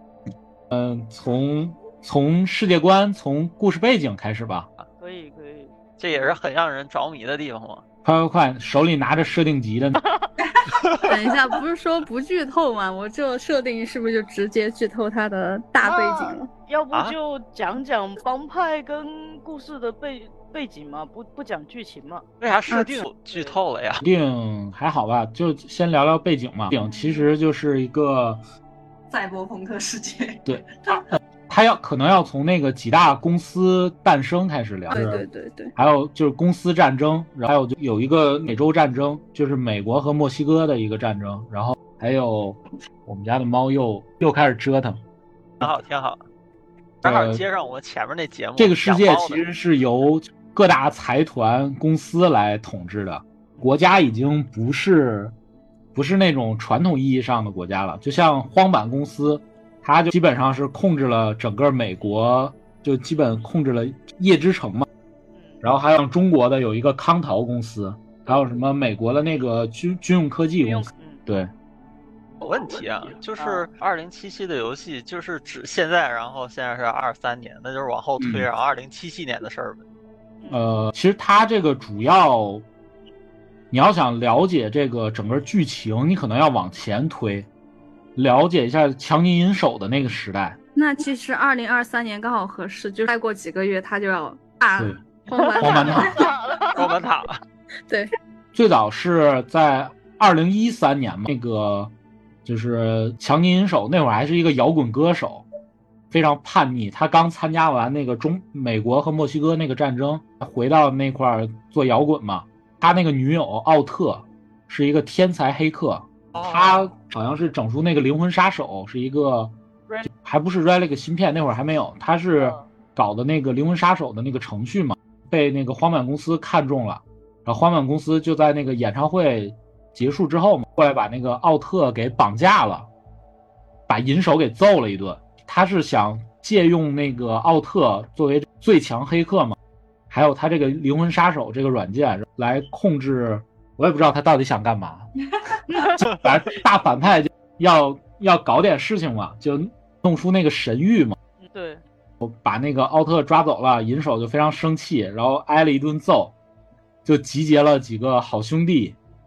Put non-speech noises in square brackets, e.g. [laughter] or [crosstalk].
从从世界观、从故事背景开始吧。可以可以，这也是很让人着迷的地方嘛。快快快，手里拿着设定集的呢， [laughs] 等一下，不是说不剧透吗？我这设定是不是就直接剧透它的大背景了？要不啊就讲讲帮派跟故事的背背景嘛，不不讲剧情嘛。为啥设定剧透了呀？一定还好吧？就先聊聊背景嘛。背景其实就是一个，赛博朋克世界，它要可能要从那个几大公司诞生开始聊。 [laughs] 对对对对，还有就是公司战争，然后还有就有一个美洲战争，就是美国和墨西哥的一个战争，然后还有我们家的猫又又开始折哦腾。挺好，挺好。正好接上我们前面那节目，呃这个世界养猫其的实是由各大财团公司来统治的，国家已经不是不是那种传统意义上的国家了。就像荒坂公司，它就基本上是控制了整个美国，就基本控制了夜之城嘛。嗯然后还有中国的有一个康陶公司，还有什么美国的那个军军用科技公司，嗯，对，有问题啊，就是啊二零七七的游戏，就是指现在，然后现在是二三年，那就是往后推，嗯然后二零七七年的事儿呗。呃，其实它这个主要，你要想了解这个整个剧情，你可能要往前推，了解一下强尼银手的那个时代。那其实二零二三年刚好合适，就再过几个月它就要大对荒坂荒坂塔塔了。高本塔吧，对，最早是在二零一三年嘛，那个就是强尼银手那会儿还是一个摇滚歌手，非常叛逆。他刚参加完那个中美国和墨西哥那个战争，回到那块儿做摇滚嘛。他那个女友奥特是一个天才黑客，哦他好像是整出那个《灵魂杀手》，是一个 Relic 还不是 Relic 芯片，那会儿还没有，他是嗯搞的那个《灵魂杀手》的那个程序嘛，被那个荒坂公司看中了，然后荒坂公司就在那个演唱会结束之后嘛，过来把那个奥特给绑架了，把银手给揍了一顿。他是想借用那个奥特作为最强黑客嘛，还有他这个灵魂杀手这个软件来控制，我也不知道他到底想干嘛。反正大反派就要要搞点事情嘛，就弄出那个神域嘛， [laughs] 嗯对，把那个奥特抓走了，银手就非常生气，然后挨了一顿揍，就集结了几个好兄弟。